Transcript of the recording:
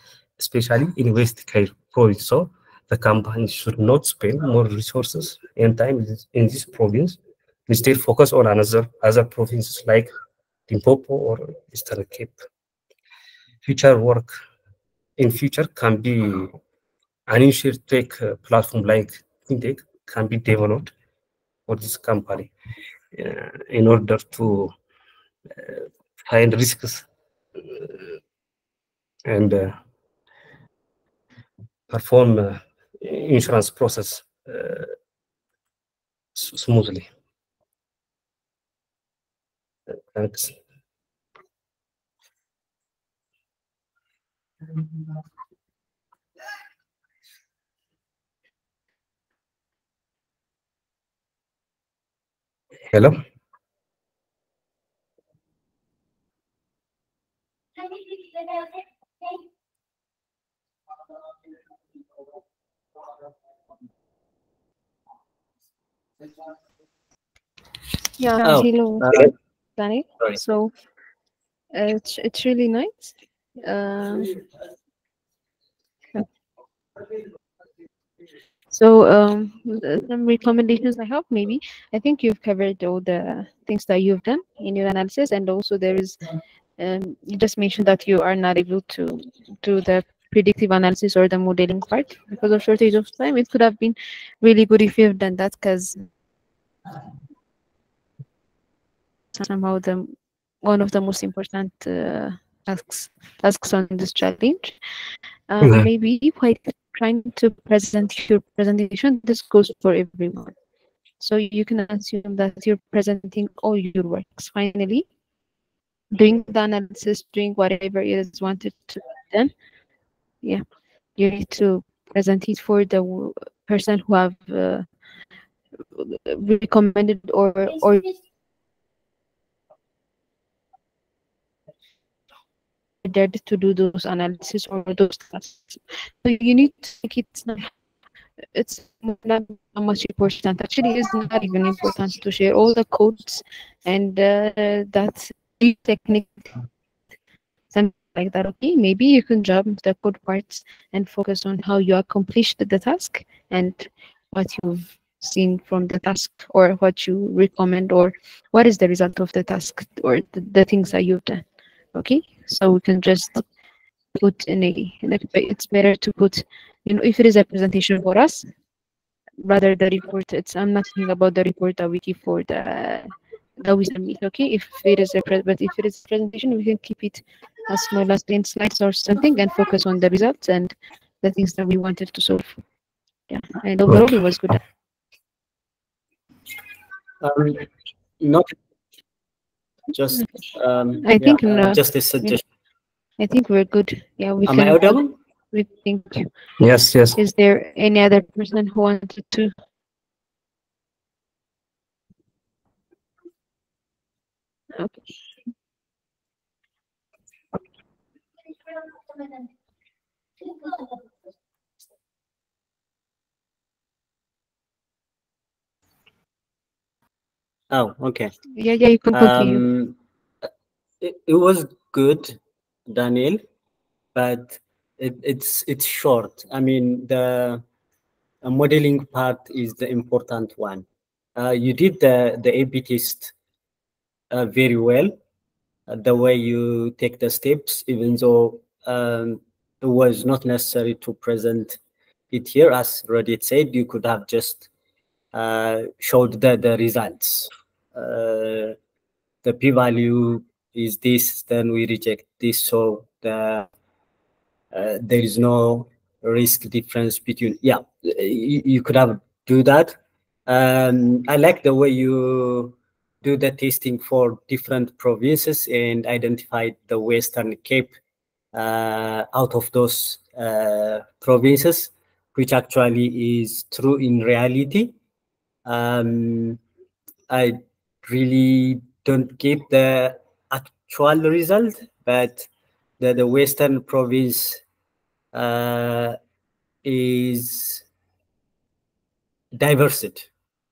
especially in Western Cape province. So the company should not spend more resources and time in this province. Instead, focus on another other provinces like Limpopo or Eastern Cape. Future work in future can be an insurtech platform like fintech can be developed for this company uh, in order to uh, find risks and perform insurance process uh, smoothly. Thanks. Hello. Yeah, Oh, hello, uh, Danny. sorry. So uh, it's it's really nice. Um, so um, some recommendations I have maybe. I think you've covered all the things that you've done in your analysis, and also there is. Um, you just mentioned that you are not able to do the predictive analysis or the modeling part because of shortage of time. It could have been really good if you've done that because somehow the one of the most important uh, tasks tasks on this challenge. Um, Yeah. Maybe while trying to present your presentation, this goes for everyone. So you can assume that you're presenting all your works. Finally, doing the analysis, doing whatever is wanted to done. Yeah, you need to present it for the person who have uh, recommended or or dared to do those analysis or those tasks. So you need to make it not it's not much important. Actually, it's not even important to share all the codes and uh, that's technique something like that. Okay, maybe you can jump the code parts and focus on how you accomplished the task and what you've seen from the task or what you recommend or what is the result of the task or the, the things that you've done. Okay, so we can just put in a it's better to put you know if it is a presentation for us rather the report. It's i'm not thinking about the report that we keep for the that we submit okay? If it is a but if it is presentation we can keep it as small as 10 slides or something and focus on the results and the things that we wanted to solve. Yeah and overall it was good. Um, not just um, I think yeah, uh, no. just a suggestion. i think we're good yeah we Am can I audible? we think Yes, yes. is there any other person who wanted to okay Oh, okay. yeah yeah you can continue Um, it, it was good, Daniel, but it, it's it's short. I mean, the modeling part is the important one. Uh, you did the the A/B test uh, very well. Uh, the way you take the steps, even though um, it was not necessary to present it here, as Rodit said, you could have just uh, showed the the results. Uh, the p-value is this, then we reject this. So the uh, there is no risk difference between yeah you, you could have do that um, i like the way you do the testing for different provinces and identify the western cape uh, out of those uh, provinces which actually is true in reality um, i really don't get the actual result but the, the western province uh, is diversity.